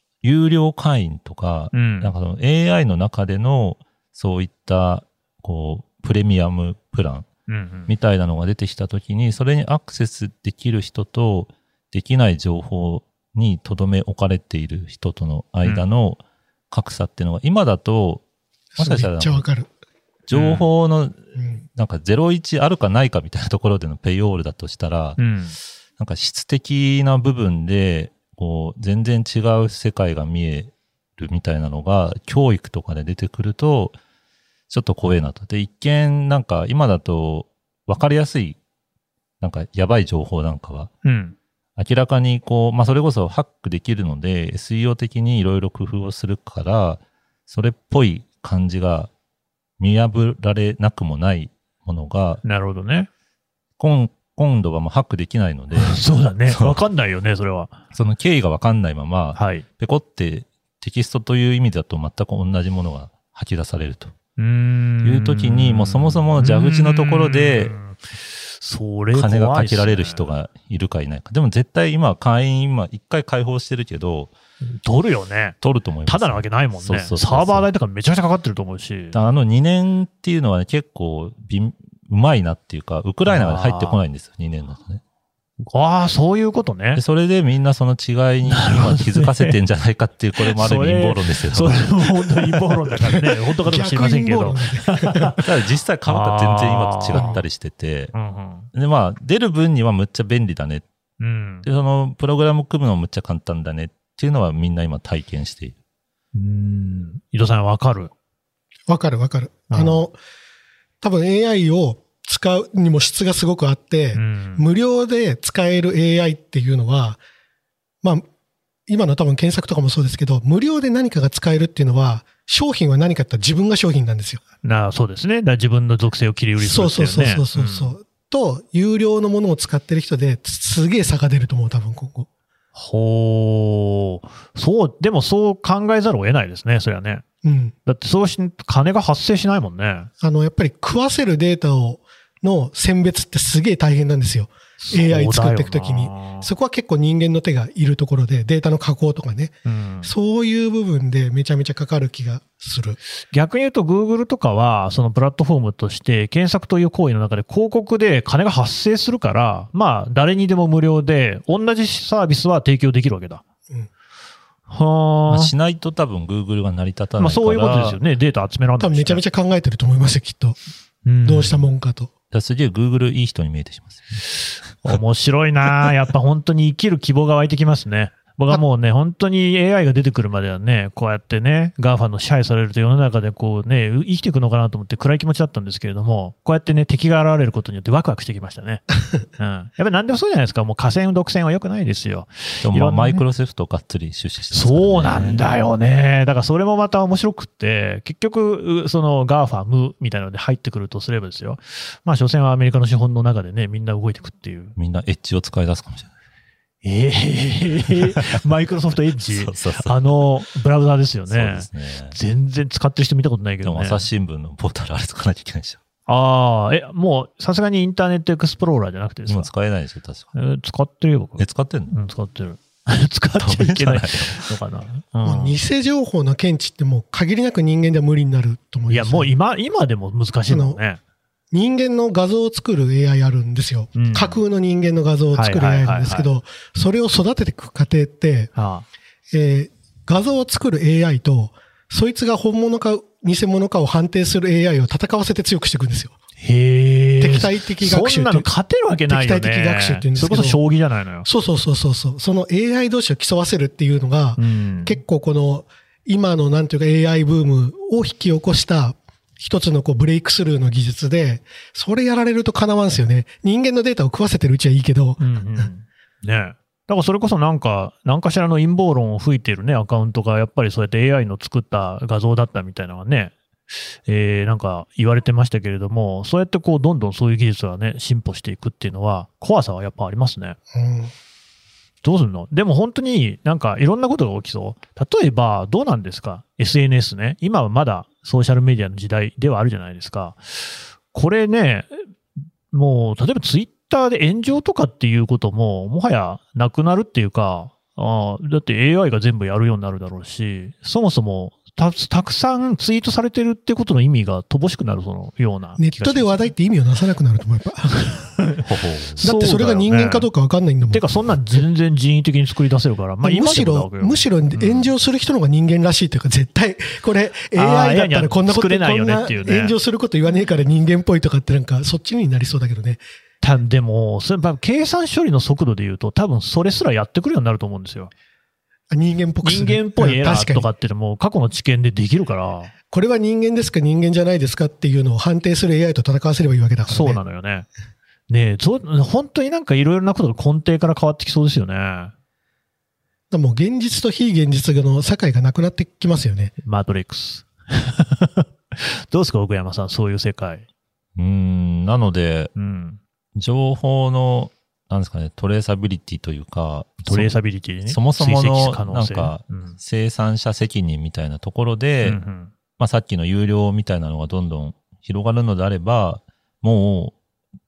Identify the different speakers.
Speaker 1: 有料会員とか、
Speaker 2: うん
Speaker 1: なんかその AI の中でのそういったこうプレミアムプラン
Speaker 2: うんうん
Speaker 1: みたいなのが出てきた時にそれにアクセスできる人とできない情報にとどめ置かれている人との間の格差っていうのが今だともしかしたら
Speaker 3: めっちゃわかる。
Speaker 1: 情報の
Speaker 3: うん
Speaker 1: なんか01あるかないかみたいなところでのペイオールだとしたら
Speaker 2: うん
Speaker 1: なんか質的な部分で、こう、全然違う世界が見えるみたいなのが、教育とかで出てくると、ちょっと怖いなと。で、一見、なんか今だと、わかりやすい、なんかやばい情報なんかは、
Speaker 2: うん
Speaker 1: 明らかにこう、まあそれこそハックできるので、SEO 的にいろいろ工夫をするから、それっぽい感じが見破られなくもないものが、
Speaker 2: なるほどね。
Speaker 1: 今今度はもうハックできないので、
Speaker 2: そうだね。
Speaker 1: そう
Speaker 2: わかんないよね、それは。
Speaker 1: その経緯がわかんないまま、
Speaker 2: はい。
Speaker 1: ペコってテキストという意味だと全く同じものが吐き出されると。
Speaker 2: うーん
Speaker 1: いう時にもうそもそも蛇口のところで
Speaker 2: うーんそれ
Speaker 1: 金が
Speaker 2: 怖
Speaker 1: か
Speaker 2: いっす
Speaker 1: け
Speaker 2: ね
Speaker 1: られる人がいるかいないか。でも絶対今会員今一回解放してるけど、
Speaker 2: 取るよね。
Speaker 1: 取ると思います。
Speaker 2: ただなわけないもん
Speaker 1: そう
Speaker 2: ね。
Speaker 1: そうそうそう
Speaker 2: サーバー代とかめちゃくちゃかかってると思うし。
Speaker 1: あの2年っていうのはね、結構びんうまいなっていうか、ウクライナが入ってこないんですよ、2年だとね。
Speaker 2: ああ、そういうことね
Speaker 1: で。それでみんなその違いに今気づかせてんじゃないかっていう、これもある意
Speaker 2: そ
Speaker 1: 味
Speaker 2: れ
Speaker 1: 陰謀論ですけど、
Speaker 2: それも本当に陰謀論だ からね。本当かどうか知りませんけ
Speaker 3: 逆
Speaker 2: ど。
Speaker 3: 陰謀論だね
Speaker 1: ただ実際株価全然今と違ったりしてて、
Speaker 2: うん
Speaker 1: でまあ出る分にはむっちゃ便利だね
Speaker 2: うん。
Speaker 1: で、そのプログラム組むのむっちゃ簡単だねっていうのはみんな今体験している。
Speaker 2: うん。井戸さんわかる。
Speaker 3: わかるわかる。
Speaker 2: うん
Speaker 3: あの、多分 AI を使うにも質がすごくあって、
Speaker 2: うん
Speaker 3: 無料で使える AI っていうのは、まあ、今の多分検索とかもそうですけど、無料で何かが使えるっていうのは、商品は何かって言ったら自分が商品なんですよ。
Speaker 2: なあそうですね。だから自分の属性を切り売りす
Speaker 3: そ
Speaker 2: る
Speaker 3: う
Speaker 2: って
Speaker 3: そう
Speaker 2: い
Speaker 3: そう
Speaker 2: ね。
Speaker 3: そうそうそう。と、有料のものを使ってる人で、すげえ差が出ると思う、多分今後。
Speaker 2: ほう。そう、でもそう考えざるを得ないですね、そりゃね。
Speaker 3: うん。
Speaker 2: だってそうし、金が発生しないもんね。
Speaker 3: あの、やっぱり食わせるデータを、の選別ってすげえ大変なんですよ。AI 作っていくときに
Speaker 2: そうだよな
Speaker 3: そこは結構人間の手がいるところで、データの加工とかね、
Speaker 2: うん
Speaker 3: そういう部分でめちゃめちゃかかる気がする。
Speaker 2: 逆に言うと、Google とかは、そのプラットフォームとして、検索という行為の中で広告で金が発生するから、まあ、誰にでも無料で、同じサービスは提供できるわけだ。
Speaker 3: うん
Speaker 1: ま
Speaker 2: は
Speaker 1: あ
Speaker 2: あ。
Speaker 1: しないと多分 Google が成り立た
Speaker 2: ま
Speaker 1: な
Speaker 2: あ、
Speaker 1: いから。
Speaker 2: そういうことですよね。データ集められな
Speaker 3: 多
Speaker 2: い
Speaker 3: 分めちゃめちゃ考えてると思いますよ、きっと。
Speaker 2: ゃ
Speaker 3: どうしたもんかと。
Speaker 1: だすげえ Google いい人に見えてします。
Speaker 2: 面白い なあやっぱ本当に生きる希望が湧いてきますね。僕はもうね、本当に AI が出てくるまではね、こうやってね、GAFA の支配されると世の中でこうね、う生きていくのかなと思って暗い気持ちだったんですけれども、こうやってね、敵が現れることによってワクワクしてきましたね。うん。やっぱり何でもそうじゃないですか。もう河川独占は良くないですよ。
Speaker 1: で
Speaker 2: い
Speaker 1: もま
Speaker 2: ろ
Speaker 1: あ
Speaker 2: んなね
Speaker 1: マイクロソフトがっつり出資してますからね
Speaker 2: そうなんだ。よね。だからそれもまた面白くって、結局、うその GAFA、ムみたいなので入ってくるとすればですよ。まあ、所詮はアメリカの資本の中でね、みんな動いていくっていう。
Speaker 1: みんなエッジを使い出すかもしれない。
Speaker 2: ええマイクロソフトエッジ
Speaker 1: そうそうそう。
Speaker 2: あの、ブラウザーですよ
Speaker 1: そう
Speaker 2: ね
Speaker 1: で。すね。
Speaker 2: 全然使ってる人見たことないけ
Speaker 1: で
Speaker 2: ど
Speaker 1: も
Speaker 2: ね。
Speaker 1: 朝日新聞のポータルあれ使わなきゃいけないでしょ。
Speaker 2: ああ、え、もう、さすがにインターネットエクスプローラーじゃなくてです
Speaker 1: 今
Speaker 2: か
Speaker 1: 使えないでしょ、確か。
Speaker 2: えー使ってるよ、僕。
Speaker 1: え、使ってんの
Speaker 2: うん、使ってる。 使っちゃいけないのかな。
Speaker 3: も
Speaker 2: う
Speaker 3: うん偽情報の検知ってもう限りなく人間では無理になると思いま
Speaker 2: いや、
Speaker 3: す。
Speaker 2: もう今、今でも難しいもんね。
Speaker 3: 人間の画像を作る AI あるんですよ。
Speaker 2: うん
Speaker 3: 架空の人間の画像を作る
Speaker 2: はいはい
Speaker 3: AI
Speaker 2: はいはい
Speaker 3: なんですけど、それを育てていく過程って、
Speaker 2: あ
Speaker 3: えー画像を作る AI と、そいつが本物か偽物かを判定する AI を戦わせて強くしていくんですよ。
Speaker 2: あへえ。
Speaker 3: 敵対的学習
Speaker 2: そんな
Speaker 3: ってい
Speaker 2: の
Speaker 3: う。
Speaker 2: 勝てるわけないよね。
Speaker 3: 敵対的学習って言うんですけど
Speaker 2: それこそ将棋じゃないのよ。
Speaker 3: そうそうそうそうそう。その AI 同士を競わせるっていうのが、
Speaker 2: うん
Speaker 3: 結構この今のなんていうか AI ブームを引き起こした一つのこうブレイクスルーの技術で、それやられるとかなわんすよね。人間のデータを食わせてるうちはいいけど、
Speaker 2: うんうん、ねえだからそれこそなんか、何かしらの陰謀論を吹いてるね、アカウントが、やっぱりそうやって AI の作った画像だったみたいなのがね、えーなんか言われてましたけれども、そうやってこう、どんどんそういう技術がね、進歩していくっていうのは、怖さはやっぱありますね。
Speaker 3: うん
Speaker 2: どうするのでも本当になんかいろんなことが起きそう。例えば、どうなんですか ?SNS ね。今はまだソーシャルメディアの時代ではあるじゃないですか。これね、もう、例えばツイッターで炎上とかっていうことも、もはやなくなるっていうか、あーだって AI が全部やるようになるだろうし、そもそもたたくさんツイートされてるってことの意味が乏しくなるそのような気
Speaker 3: ネ
Speaker 2: が
Speaker 3: ットで話題って意味をなさなくなると思う。やっぱ
Speaker 1: ほほ
Speaker 3: だってそれが人間かどう
Speaker 2: か。
Speaker 3: かわかんないんだもん。
Speaker 2: てか、そんなん全然人為的に作り出せるから、まあ、
Speaker 3: む
Speaker 2: 今
Speaker 3: し
Speaker 2: でもだわ
Speaker 3: ろ、
Speaker 2: けよ
Speaker 3: むしろ炎上する人の方が人間らしいというか、絶対、これ AI だったらこんなこと
Speaker 2: 作れないよねっていうね
Speaker 3: こんな炎上すること言わねえから人間っぽいとかってなんか、そっちになりそうだけどね。
Speaker 2: たでも、それまあ計算処理の速度で言うと、多分それすらやってくるようになると思うんですよ。
Speaker 3: あ人間っぽくす
Speaker 2: 人
Speaker 3: る
Speaker 2: 間っぽいエラ
Speaker 3: うん確
Speaker 2: ー
Speaker 3: に
Speaker 2: とかっていうのも、過去の知見でできるから、
Speaker 3: これは人間ですか人間じゃないですかっていうのを判定する AI と戦わせればいいわけだからね。
Speaker 2: そうなのよね。ねえ、そう本当になんかいろいろなことが根底から変わってきそうですよね。
Speaker 3: だからもう現実と非現実の境がなくなってきますよね。
Speaker 2: マトリックス。 どうですか、奥山さん、そういう世界。
Speaker 1: う。うーん、なので、
Speaker 2: うん。
Speaker 1: 情報の、なんですかね、トレーサビリティというか、
Speaker 2: トレーサビリティね。
Speaker 1: そもそもの
Speaker 2: 追跡可能性
Speaker 1: なんか
Speaker 2: うん
Speaker 1: 生産者責任みたいなところで、
Speaker 2: うんうん
Speaker 1: まあ、さっきの有料みたいなのがどんどん広がるのであれば、もう、